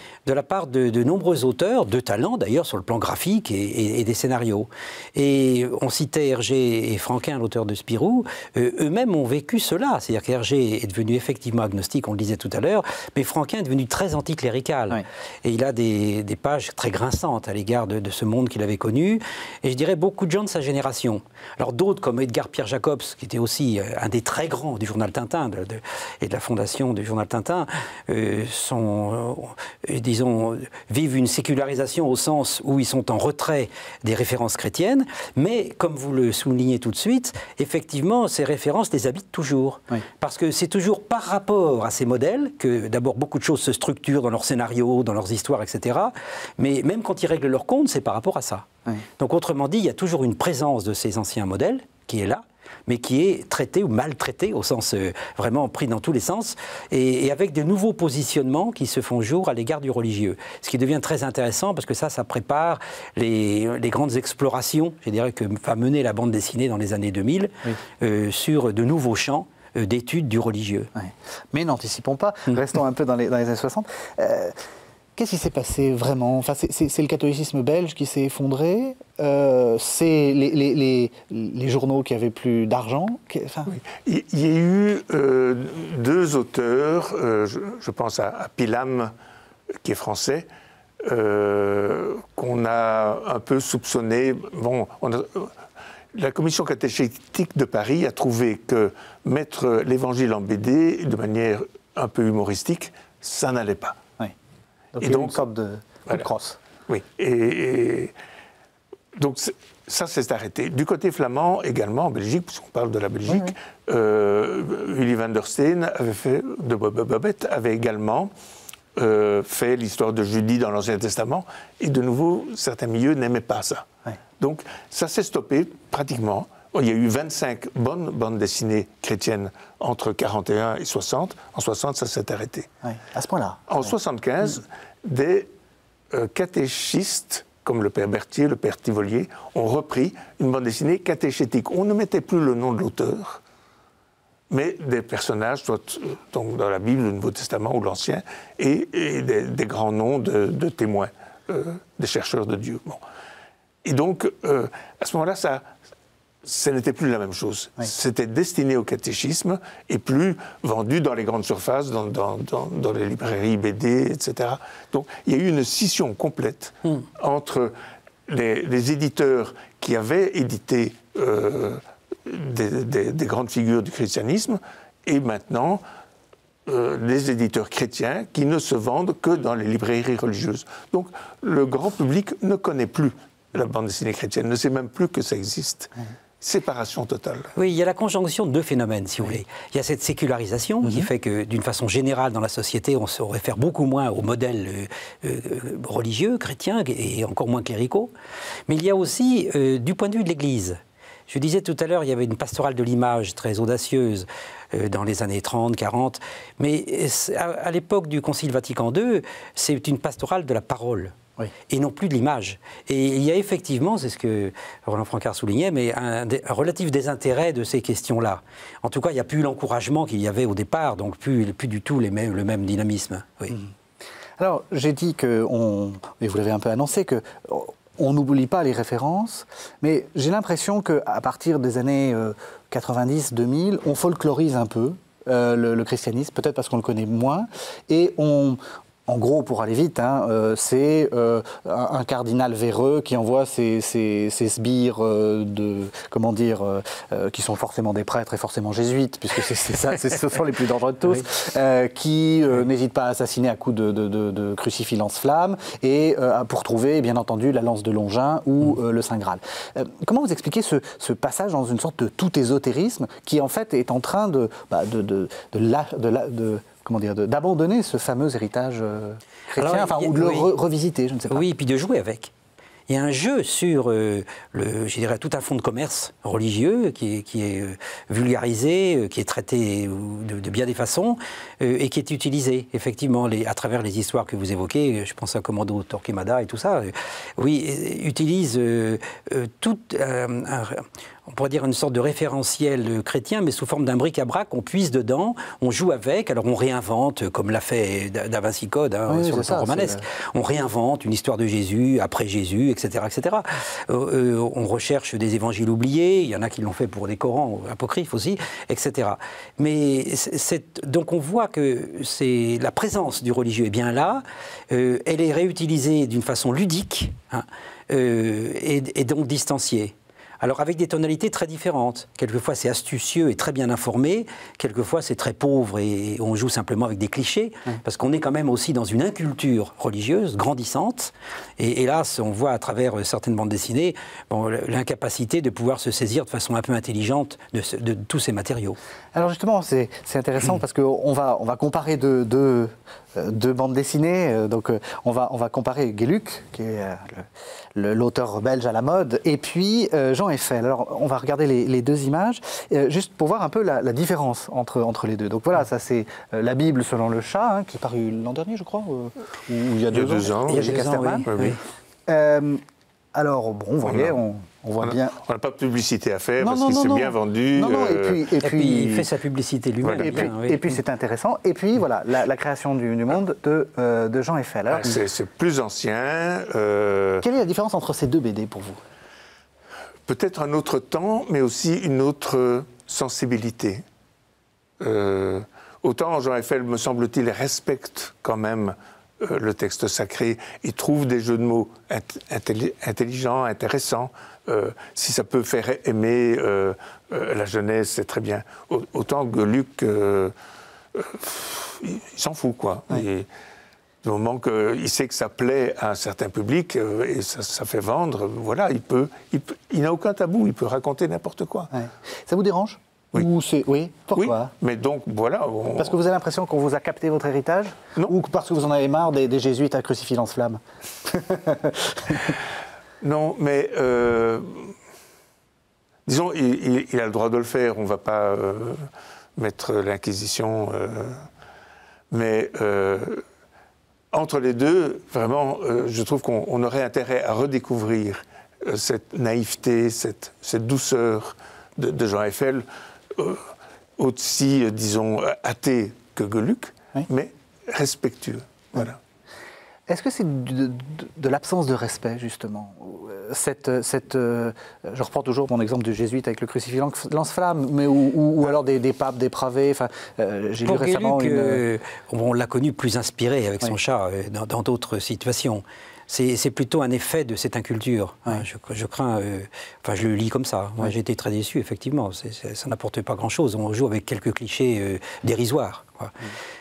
de la part de, nombreux auteurs, de talents d'ailleurs sur le plan graphique et, des scénarios. Et on citait Hergé et Franquin, l'auteur de Spirou, euh, eux-mêmes ont vécu cela. C'est-à-dire qu'Hergé est devenu effectivement agnostique, on le disait tout à l'heure, mais Franquin est devenu très anticlérical. Et il a des, pages très grinçantes à l'égard de, ce monde qu'il avait connu. Et je dirais beaucoup de gens de sa génération. Alors d'autres, comme Edgar Pierre Jacobs, qui était aussi euh, un des très grands du journal Tintin et de la fondation du journal Tintin, euh, sont, disons, vivent une sécularisation au sens où ils sont en retrait des références chrétiennes, mais comme vous le soulignez tout de suite, effectivement, ces références les habitent toujours. Parce que c'est toujours par rapport à ces modèles que d'abord beaucoup de choses se structurent dans leurs scénarios, dans leurs histoires, etc. Mais même quand ils règlent leur compte, c'est par rapport à ça. Donc autrement dit, il y a toujours une présence de ces anciens modèles qui est là, mais qui est traité ou maltraité au sens euh, vraiment pris dans tous les sens, et, avec de nouveaux positionnements qui se font jour à l'égard du religieux. Ce qui devient très intéressant parce que ça, ça prépare les, grandes explorations, je dirais, que va mener la bande dessinée dans les années 2000 euh, sur de nouveaux champs euh, d'études du religieux. Mais n'anticipons pas, hum. restons un peu dans les, années 60. Qu'est-ce qui s'est passé vraiment? Enfin, C'est le catholicisme belge qui s'est effondré euh, C'est les, journaux qui avaient plus d'argent Il y a eu euh, deux auteurs, euh, je, pense à, Pilam, qui est français, qu'on a un peu soupçonné. Bon, la commission catéchétique de Paris a trouvé que mettre l'évangile en BD de manière un peu humoristique, ça n'allait pas. Donc, Et donc- une sorte de, Voilà. crosse. Oui. Et, et- donc ça, c'est arrêté. Du côté flamand également, en Belgique, puisqu'on parle de la Belgique, euh, Willy van der Steen avait fait, de Babette avait également euh, fait l'histoire de Judy dans l'Ancien Testament. Et de nouveau, certains milieux n'aimaient pas ça. Donc ça s'est stoppé pratiquement. Il y a eu 25 bonnes bandes dessinées chrétiennes entre 41 et 60. En 60, ça s'est arrêté. Oui, à ce point-là. En 75, des euh, catéchistes, comme le père Berthier, le père Tivolier, ont repris une bande dessinée catéchétique. On ne mettait plus le nom de l'auteur, mais des personnages, soit euh, donc dans la Bible, le Nouveau Testament ou l'Ancien, et, et des, des grands noms de, de témoins, euh, des chercheurs de Dieu. Bon. Et donc, euh, à ce moment-là, ça, ce n'était plus la même chose. Oui. C'était destiné au catéchisme et plus vendu dans les grandes surfaces, dans, dans- dans- dans les librairies BD, etc. Donc il y a eu une scission complète entre les, les éditeurs qui avaient édité euh, des, des- des grandes figures du christianisme et maintenant euh, les éditeurs chrétiens qui ne se vendent que dans les librairies religieuses. Donc le grand public ne connaît plus la bande dessinée chrétienne, ne sait même plus que ça existe. Séparation totale. Oui, il y a la conjonction de deux phénomènes, si vous voulez. Il y a cette sécularisation qui fait que, d'une façon générale, dans la société, on se réfère beaucoup moins aux modèles euh, euh, religieux, chrétiens, et encore moins cléricaux. Mais il y a aussi, euh, du point de vue de l'Église, je disais tout à l'heure, il y avait une pastorale de l'image très audacieuse euh, dans les années 30, 40. Mais à l'époque du Concile Vatican II, c'est une pastorale de la parole. Oui. Et non plus de l'image. Et il y a effectivement, c'est ce que Roland Francard soulignait, mais un, relatif désintérêt de ces questions-là. En tout cas, il n'y a plus l'encouragement qu'il y avait au départ, donc plus, plus du tout les mêmes- le même dynamisme. Oui. Alors, j'ai dit que, on, et vous l'avez un peu annoncé, que on n'oublie pas les références, mais j'ai l'impression qu'à partir des années 90-2000, on folklorise un peu euh, le, le christianisme, peut-être parce qu'on le connaît moins, et on. En gros, pour aller vite, hein, euh, c'est euh, un, cardinal véreux qui envoie ses, ses- ses sbires euh, de, comment dire, qui sont forcément des prêtres et forcément jésuites, puisque c'est ça, ce sont les plus dangereux de tous, qui n'hésitent pas à assassiner à coups de, de, de- de crucifix lance-flamme et pour trouver, bien entendu, la lance de Longin ou euh, le Saint Graal. Comment vous expliquez ce, ce passage dans une sorte de tout ésotérisme qui, en fait, est en train de, bah, de, de, de la- comment dire, d'abandonner ce fameux héritage euh, chrétien, Alors, enfin, il y a- ou de le oui. re- revisiter, je ne sais pas. Oui, et puis de jouer avec. Il y a un jeu sur, euh, le, je dirais, tout un fonds de commerce religieux qui est, qui est euh, vulgarisé, euh, qui est traité de, de bien des façons et qui est utilisé, effectivement, les- à travers les histoires que vous évoquez. Je pense à Commando Torquemada et tout ça. oui, utilise tout un- on pourrait dire une sorte de référentiel chrétien, mais sous forme d'un bric-à-brac, on puise dedans, on joue avec, alors on réinvente, comme l'a fait Da Vinci Code hein, Oui, sur le plan romanesque. On réinvente une histoire de Jésus, après Jésus, etc. etc. Euh, euh, on recherche des évangiles oubliés, il y en a qui l'ont fait pour des Corans apocryphes aussi, etc. Mais donc on voit que c'est la présence du religieux est bien là, euh, elle est réutilisée d'une façon ludique hein, et, et donc distanciée. Alors avec des tonalités très différentes. Quelquefois c'est astucieux et très bien informé, quelquefois c'est très pauvre et on joue simplement avec des clichés, parce qu'on est quand même aussi dans une inculture religieuse grandissante. Et hélas, on voit à travers euh, certaines bandes dessinées bon, l'incapacité de pouvoir se saisir de façon un peu intelligente de, ce- de tous ces matériaux. Alors justement, c'est intéressant parce qu'on va, on va comparer deux, deux, euh, deux bandes dessinées. Euh, Donc euh, on va, on va comparer Gueluc, qui est l'auteur belge à la mode, et puis Jean Eiffel. Alors on va regarder les, les deux images, juste pour voir un peu la, la différence entre, entre les deux. Donc voilà, ça c'est la Bible selon le chat, hein, qui est paru l'an dernier, je crois, ou il y a deux, deux ans, Il y a chez Deux ans, Casterman. oui. Oui, oui. Euh, alors bon, vous voyez, on, on voit On bien. n'a pas de publicité à faire Non, parce qu'il s'est non. bien vendu. Non, non, et euh, puis, et Et puis, puis, il fait sa publicité lui-même. Et puis, bien, oui. et puis c'est intéressant. Et puis voilà, la, la création du, du monde de, euh, de Jean Eiffel. Alors, ah, c'est c'est plus ancien. euh, quelle est la différence entre ces deux BD pour vous? Peut-être un autre temps, mais aussi une autre sensibilité. Euh, autant Jean Eiffel, me semble-t-il, respecte quand même euh, le texte sacré, il trouve des jeux de mots int- intelli- intelligents, intéressants. Euh, si ça peut faire aimer euh, la jeunesse, c'est très bien. Au- Autant que Luc, il s'en fout, quoi. Et, du moment qu'il sait que ça plaît à un certain public et ça, ça fait vendre, voilà, il peut, il, n'a aucun tabou, il peut raconter n'importe quoi. Ouais. Ça vous dérange? Oui. Ou c'est- Oui. Pourquoi oui, mais donc voilà. on- Parce que vous avez l'impression qu'on vous a capté votre héritage Non. Ou parce que vous en avez marre des, des jésuites à crucifix lance-flamme Non, mais euh, disons, il, il- il a le droit de le faire. On ne va pas euh, mettre l'Inquisition. euh, mais entre les deux, vraiment, je trouve qu'on on aurait intérêt à redécouvrir cette naïveté, cette, cette douceur de, de Jean Eiffel, aussi, euh, disons, athée que Geluc, Oui. mais respectueux. Voilà. Est-ce que c'est de, de- de l'absence de respect, justement Euh, cette, cette, euh, Je reprends toujours mon exemple du jésuite avec le crucifix lance- lance-flamme, mais ou, ou- ou alors des, des papes dépravés. Enfin, euh, J'ai lu récemment Gueluc, une... euh, on l'a connu plus inspiré avec son chat euh, dans d'autres situations. C'est plutôt un effet de cette inculture. hein. Je, je crains, euh, enfin je le lis comme ça. Moi j'ai été très déçu, effectivement. C'est- ça n'apporte pas grand-chose. On joue avec quelques clichés euh, dérisoires. quoi.